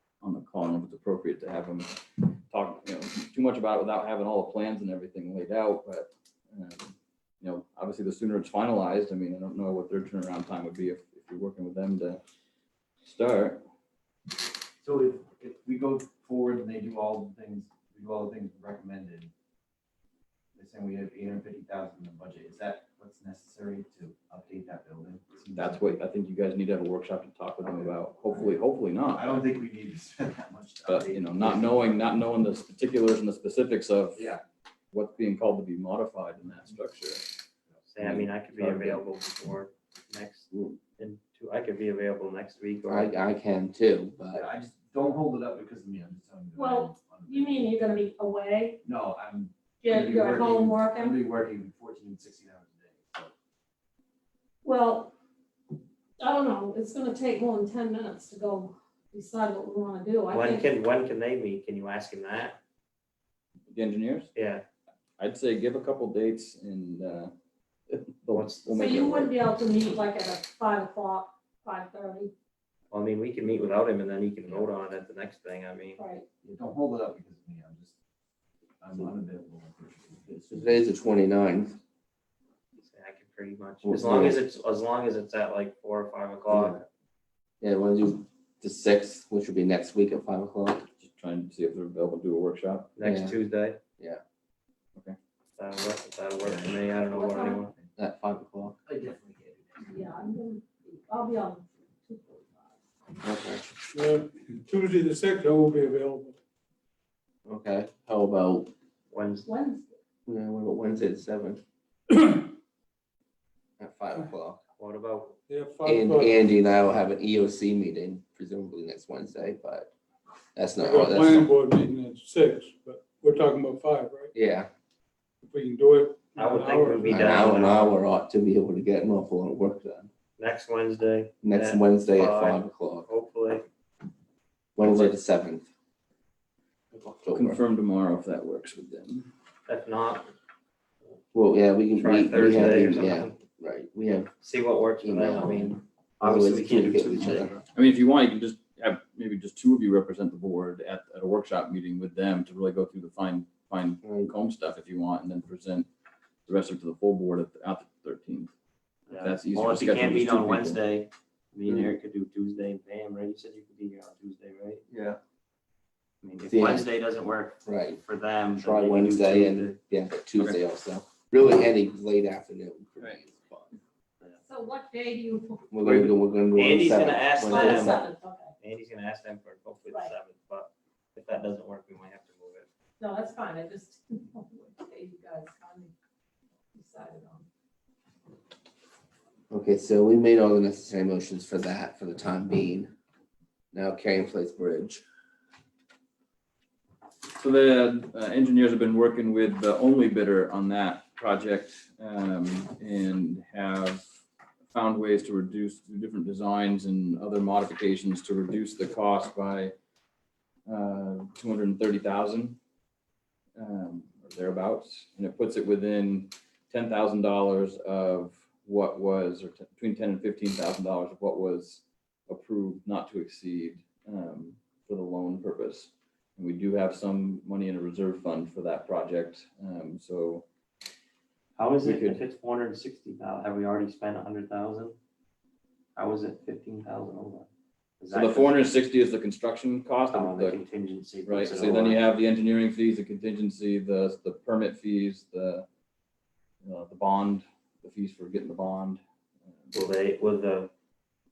on the call, and it's appropriate to have him talk, you know, too much about it without having all the plans and everything laid out, but, um, you know, obviously, the sooner it's finalized, I mean, I don't know what their turnaround time would be if, if you're working with them to start. So if, if we go forward and they do all the things, we do all the things recommended, they're saying we have eight hundred fifty thousand in the budget, is that what's necessary to update that building? Seems That's like- what, I think you guys need to have a workshop to talk with them about, hopefully, hopefully not. I don't think we need to spend that much. to But, update you know, not knowing, not knowing the particulars and the specifics of Yeah. what's being called to be modified in that structure. Say, I mean, I could be Probably. available before next, Mm. in two, I could be available next week or, I, I can too, but I just, don't hold it up because of me, I'm just telling you. that I Well, am on the- You mean you're gonna be away, No, I'm. gonna you're be you're at home I'm working? gonna be working 14, 16 hours a day, so. Well, I don't know, it's gonna take more than ten minutes to go decide what we wanna do. I when think, can, when can they meet? Can you ask him that? The engineers, Yeah, I'd say give a couple dates and, uh, we'll What's- we'll so make it you work. wouldn't be able to meet like at a five o'clock, five thirty, well, I mean, we can meet without him and then he can vote on it at the next thing, I mean. right? Yeah, don't hold it up because of me, I'm just, I'm unavailable. today's the 29th. say I could pretty much, Well, as long as it's, as long as it's at like four or five o'clock. Yeah, want to do the sixth, which would be next week at five o'clock. Just trying to see if they're available to do a workshop. Yeah. next Tuesday. Yeah. Okay. That'll work, that'll work for me, I don't know what anyone, At five o'clock. I definitely get it. Yeah, I'm gonna, be- I'll be on two forty-five. Okay. Uh, Tuesday the sixth, I will be available. Okay. How about, Wednesday, Wednesday, no, what about Wednesday the seventh? At five o'clock. what about, Yeah, five And o'clock. Andy and I will have an EOC meeting presumably next Wednesday, but that's I not, got a oh, that's planning not, board meeting at six, but we're talking about five, right? yeah. If we can do it. in I would an think hour, we'd be An done. hour, an hour ought to be able to get an awful lot of work done. next Wednesday, Next At Wednesday at five. five o'clock, hopefully, Wednesday the seventh. of October. Confirm tomorrow if that works with them. if not, Well, yeah, we can, try we, we have, Thursday or e- yeah, something, right, we have see what works for them, email. I mean, Otherwise, obviously we can't do communicate with each Tuesday. other. I mean, if you want, you can just have maybe just two of you represent the board at, at a workshop meeting with them to really go through the fine, fine Right. comb stuff if you want, and then present the rest of it to the full board at, the- at the thirteenth. Yeah. That's easier Well, to if you schedule can't these meet two on people. Wednesday, me and Eric could do Tuesday, Pam, right, you said you could be here on Tuesday, right? Yeah. I mean, if Yeah. Wednesday doesn't work Right, for them. then try they can do Wednesday Tuesday. and, yeah, but Tuesday also, really any late afternoon. for me Right. is fine. so what day do you? We're gonna go, we're gonna go. on the Andy's gonna 7th, ask Wednesday Oh, them. the the 7th. seventh, okay, Andy's gonna ask them for hopefully the Right. seventh, but if that doesn't work, we might have to move it. no, that's fine, I just, what day you guys finally decided on. Okay, so we made all the necessary motions for that for the time being. Now Carrying Place Bridge, So the uh, engineers have been working with the only bidder on that project um, and have found ways to reduce through different designs and other modifications to reduce the cost by uh, two hundred and thirty thousand um, or thereabouts. And it puts it within ten thousand dollars of what was, or t- between ten and fifteen thousand dollars of what was approved not to exceed um, for the loan purpose. And we do have some money in a reserve fund for that project. Um, so How is We it, could- if it's four hundred and sixty thousand, have we already spent a hundred thousand? How is it fifteen thousand over? Is so that the four hundred and sixty is the construction cost just on of the the, contingency. right? puts it So then over? you have the engineering fees, the contingency, the, the permit fees, the, uh, the bond, the fees for getting the bond. uh, Will they, will the